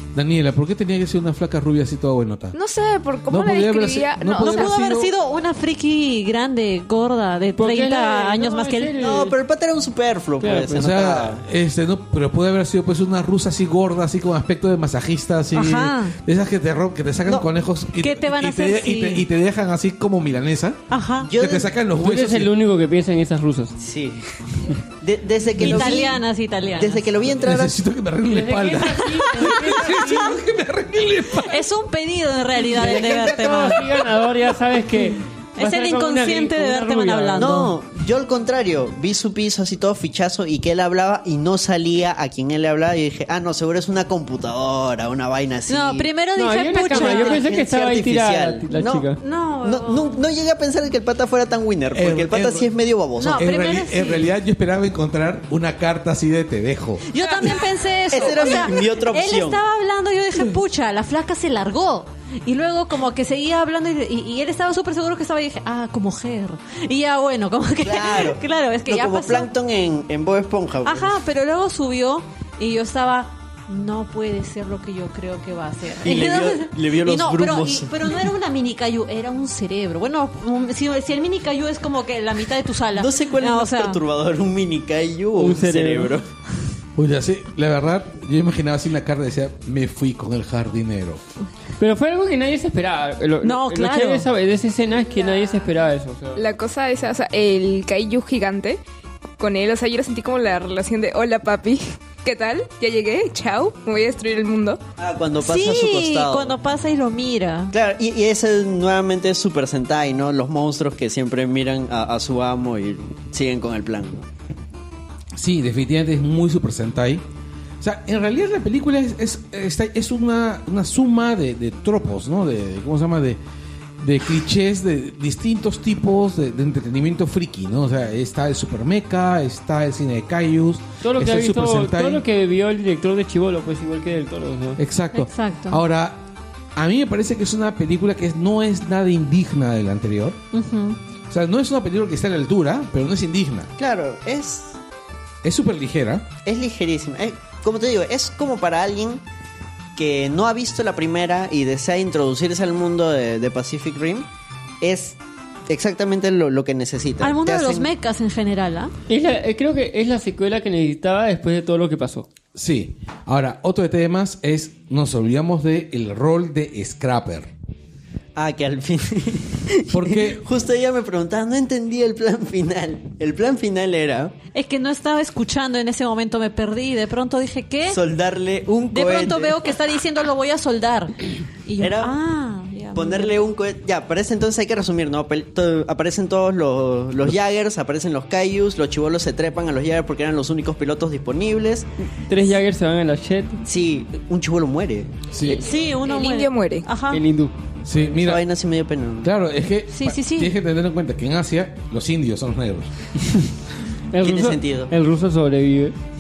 Daniela, ¿por qué tenía que ser una flaca rubia así toda buenota? no sé por cómo No la podía haber describía. sido- no No, o no podía sea, pudo haber sido- sido una friki grande, gorda, de ¿Por qué 30 la- años no, más que en él. serio. No, pero el pata era un superfluo, Claro, pues. pues, O se sea, notaba. este, no, pero puede haber sido pues una rusa así gorda, así con aspecto de masajista, así. Ajá. De esas que te, ro- que te sacan conejos y, ¿qué te van a y hacer de- y, te, si- y te dejan así como milanesa. Ajá. Yo que te de- sacan los Tú eres huesos. y- el único que piensa en esas rusas. Sí. De- desde que Italianas, lo italianas. vi, desde que lo vi entrar a- Necesito que me arregle la espalda. Necesito que me arregle la espalda. Es un pedido en realidad el de Verte verte todo mal. así ganador, ya sabes que. Es va a ser el como una inconsciente gri- de una Berteman rubia. hablando. No, yo al contrario, vi su piso así todo fichazo y que él hablaba y no salía a quien él le hablaba y dije, ah, no, seguro es una computadora, una vaina así. No, primero No, había dije, una cámara, yo pucha. pensé que estaba ahí tirada Artificial. la No. chica. No, No, no, no llegué a pensar que el pata fuera tan winner, porque Eh, el pata eh, sí es medio baboso. No, en, primero reali- sí. en realidad yo esperaba encontrar una carta así de te dejo. Yo también pensé eso. Esa era O sea, mi- mi otra Él opción. estaba hablando y yo dije, pucha, la flaca se largó. Y luego como que seguía hablando y, y- y él estaba súper seguro que estaba y dije, ah, como mujer. Y ya bueno, como que... Claro. claro, es que No, ya como pasó. Plankton en, en Bob Esponja. pues. Ajá, pero luego subió y yo estaba... No puede ser lo que yo creo que va a ser. Y le vio- le vio Y los no, pero- brumos. y- Pero, no era una mini cayu, era un cerebro. Bueno, un- si, si el mini cayu es como que la mitad de tu sala. No sé cuál No, es o más sea, perturbador, un mini kaiju o Un un, cerebro. cerebro. Uy, Pues ya sé, la verdad, yo imaginaba así la carta decía, me fui con el jardinero. Pero fue algo que nadie se esperaba. Lo- No, lo claro. chévere de esa, de esa escena es que nadie se esperaba eso. o sea. la cosa esa, o sea, el kaiju gigante con él, o sea, yo lo sentí como la relación de hola papi, ¿qué tal? Ya llegué, chao, me voy a destruir el mundo. Ah, cuando pasa sí, a su costado. cuando pasa y lo mira. Claro, y, y ese nuevamente es Super Sentai, ¿no? Los monstruos que siempre miran a, a su amo y siguen con el plan. ¿no? Sí, definitivamente es muy Super Sentai. O sea, en realidad la película es, es, está- es una, una suma de, de tropos, ¿no? De, de- ¿Cómo se llama? De, de clichés de distintos tipos de, de entretenimiento friki, ¿no? O sea, está el Super Mecha, está el cine de Caius, Todo lo que está ha el visto, Super Sentai. todo lo que vio el director de Chivolo, pues igual que del Toro. ¿no? Exacto. Exacto. Ahora, a mí me parece que es una película que es- no es nada indigna de la anterior. Ujú. O sea, no es una película que está a la altura, pero no es indigna. Claro, es, Es súper ligera. es ligerísima. Es- como te digo, es como para alguien que no ha visto la primera y desea introducirse al mundo de, de Pacific Rim. Es exactamente lo, lo que necesita. Al mundo Te de los hacen- mecas en general, ¿ah? Es la- eh, creo que es la secuela que necesitaba después de todo lo que pasó. Sí. Ahora, otro de temas es, nos olvidamos de el rol de Scrapper. Ah, que al fin. Porque- Justo ella me preguntaba, no entendí el plan final. El plan final era Es que no estaba escuchando en ese momento, me perdí. De pronto dije, ¿qué? soldarle un de cohete. pronto veo que está diciendo, lo voy a soldar. Y yo, Era ah, ya, Ponerle un cohete. Ya, aparece entonces, hay que resumir, ¿no? Pel- to- Aparecen todos los, los Jaggers, aparecen los Kaijus, los chivolos se trepan a los Jaggers porque eran los únicos pilotos disponibles. Tres Jaggers se van a la Shed. Sí, un chivolo muere. Sí, Sí, uno El muere. indio muere. Ajá. El hindú. sí, Esa mira. vaina sí me dio pena. Claro, es que Sí, pa- sí, sí. tienes que tener en cuenta que en Asia los indios son los negros. El Tiene ruso, sentido. El ruso sobrevive.